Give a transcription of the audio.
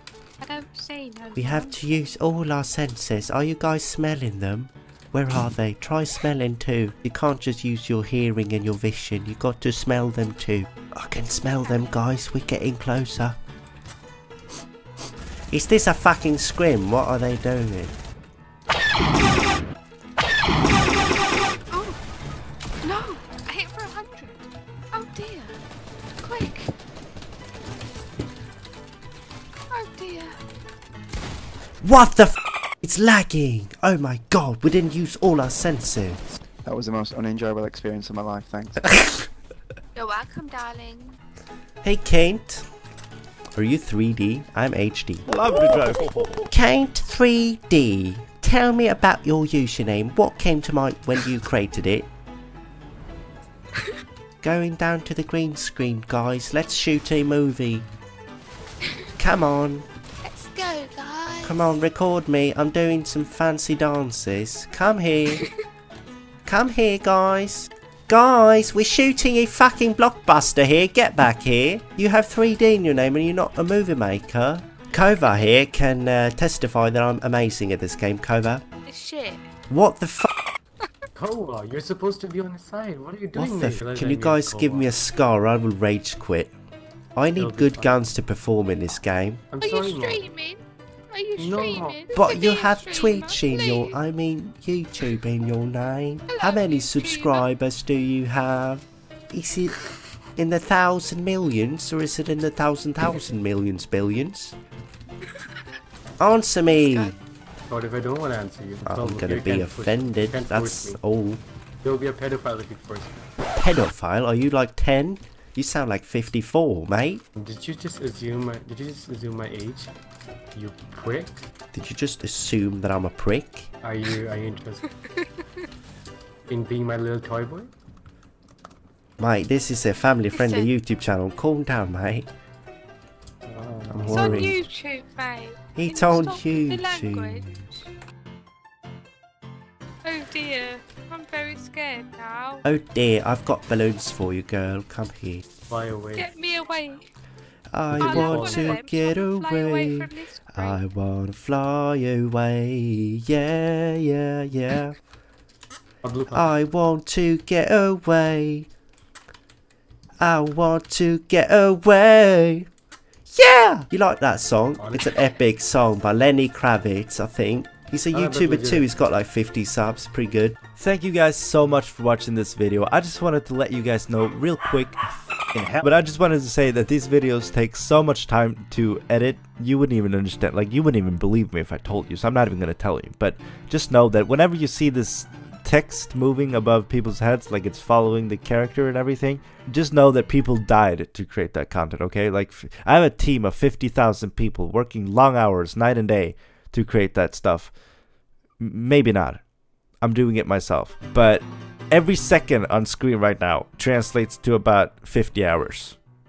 We have to use all our senses. Are you guys smelling them? Where are they? Try smelling too. You can't just use your hearing and your vision. You got to smell them too. I can smell them, guys. We're getting closer. Is this a fucking scrim? What are they doing? What the f? It's lagging. Oh my god, we didn't use all our senses. That was the most unenjoyable experience of my life, thanks. You're welcome, darling. Hey, Kent. Are you 3D? I'm HD. Lovely joke. Kent 3D. Tell me about your username. What came to mind when you created it? Going down to the green screen, guys. Let's shoot a movie. Come on. Let's go, guys! Come on, record me. I'm doing some fancy dances. Come here. Come here, guys. Guys, we're shooting a fucking blockbuster here. Get back here. You have 3D in your name and you're not a movie maker. Kova here can uh, testify that I'm amazing at this game. Kova. Shit. What the fuck? Kova, you're supposed to be on the side. What are you doing What the there? Can you guys give me a scar? I will rage quit. I need good fine. guns to perform in this game. I'm Are you sorry, Mom. streaming? Are you No. streaming? But you have streamer, Twitch in your. I mean YouTube in your name. Hello, How many YouTuber. subscribers do you have? Is it in the thousand millions or is it in the thousand thousand millions billions? Answer me! What if I don't want to answer you? I'm Well, gonna you be offended. you can't force That's all. You'll be a pedophile if you force me. Pedophile? Are you like 10? You sound like 54, mate. Did you just assume my? Did you just assume my age? You prick. Did you just assume that I'm a prick? Are you? Are you interested in being my little toy boy? Mate, this is a family friendly Listen. YouTube channel. Calm down, mate. I'm It's on worried. YouTube, mate. He Can you told stop the YouTube. Oh dear, I'm very scared now. Oh dear, I've got balloons for you, girl. Come here. Fly away. Get me away. I I'll want to get Someone fly away away. from this I want to fly away. Yeah, yeah, yeah. A blue pump. I want to get away. I want to get away. Yeah! You like that song? It's an epic song by Lenny Kravitz, I think. He's a YouTuber too. He's got like 50 subs. Pretty good. Thank you guys so much for watching this video. I just wanted to let you guys know real quick, f***ing hell, but I just wanted to say that these videos take so much time to edit, you wouldn't even understand, like you wouldn't even believe me if I told you, so I'm not even going to tell you. But just know that whenever you see this text moving above people's heads, like it's following the character and everything, just know that people died to create that content, okay? Like, I have a team of 50,000 people working long hours, night and day, to create that stuff. M- maybe not. I'm doing it myself. But every second on screen right now translates to about 50 hours